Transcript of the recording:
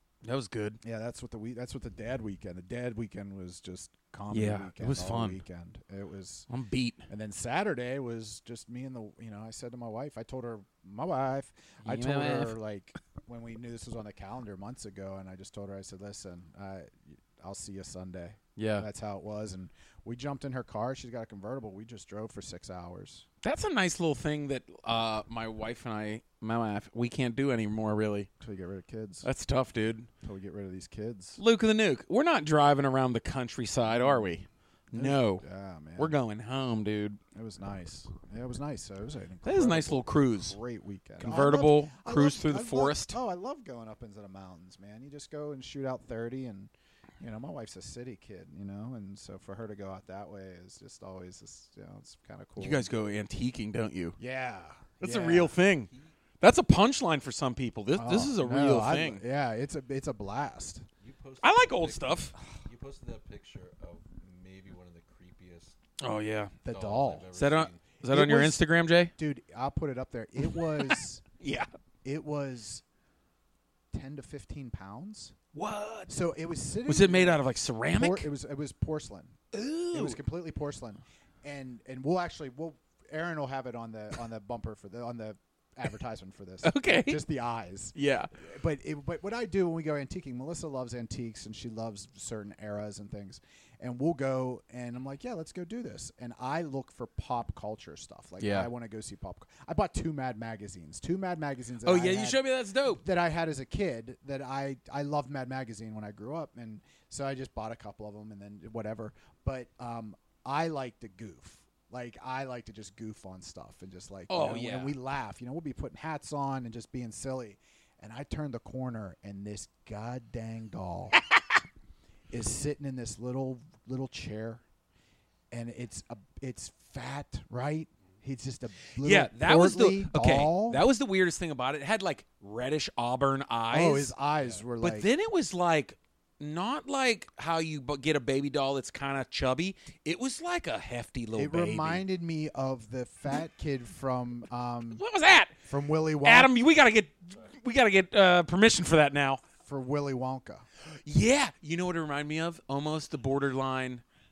That was good. Yeah, that's what the we that's what the dad weekend. The dad weekend was just comedy. Yeah, it weekend was all fun. Weekend. It was I'm beat. And then Saturday was just me and the, you know, I said to my wife, I told her, my wife, I Yeah, told my her, wife. like, when we knew this was on the calendar months ago, and I just told her, I said, listen, I, I'll see you Sunday. Yeah, That's how it was. And we jumped in her car. She's got a convertible. We just drove for six hours. that's a nice little thing that uh, my wife and I, my wife, we can't do anymore. Really, Until we get rid of kids. that's tough, dude. Until we get rid of these kids. Luke of the Nuke. We're not driving around the countryside, are we? No, Yeah, man. we're going home, dude. it was nice. Yeah, it was nice. It was an That is a nice little cruise. great weekend. Convertible, I cruise love- through the I love- forest. oh, I love going up into the mountains, man. You just go and shoot out 30 and you know, my wife's a city kid, you know, and so for her to go out that way is just always this, you know, it's kind of cool. You guys go antiqueing, don't you? Yeah. That's a yeah. real thing. That's a punchline for some people. This this Oh, is a no, real I- thing. yeah, it's a it's a blast. You posted I like that old pic- stuff. You posted that picture of biggest Oh yeah. The dolls doll. I've ever Is that on? seen. Is that It on your was- Instagram, Jay? Dude, I'll put it up there. It was Yeah. it was ten to fifteen pounds. What? So it was sitting Was it made out of like ceramic? Por- it was it was porcelain. It was completely porcelain, and and we'll actually we'll Aaron will have it on the on the bumper for the on the advertisement for this. Okay. just the eyes. yeah. But it, but what I do when we go antiquing, Melissa loves antiques and she loves certain eras and things, and we'll go and I'm like, yeah, let's go do this. And I look for pop culture stuff. Like Yeah. I want to go see pop. I bought two Mad magazines, two Mad magazines. That Oh I yeah, you had- showed me that's dope. that I had as a kid that I I loved Mad Magazine when I grew up, and so I just bought a couple of them and then whatever. But um, I like to goof. Like I like to just goof on stuff and just like you Oh, know, yeah. and we laugh. You know, we'll be putting hats on and just being silly. And I turned the corner, and this goddamn doll is sitting in this little little chair, and it's a it's fat, right? He's just a little Yeah, that was the portly okay. doll. That was the weirdest thing about it. It had like reddish auburn eyes. oh, his eyes were but like then it was like not like how you bu- get a baby doll that's kind of chubby. It was like a hefty little It baby. reminded me of the fat kid from um what was that? from Willy Wonka Adam, we gotta get we gotta get uh, permission for that now. for Willy Wonka. Yeah, you know what it reminded me of? Almost the borderline.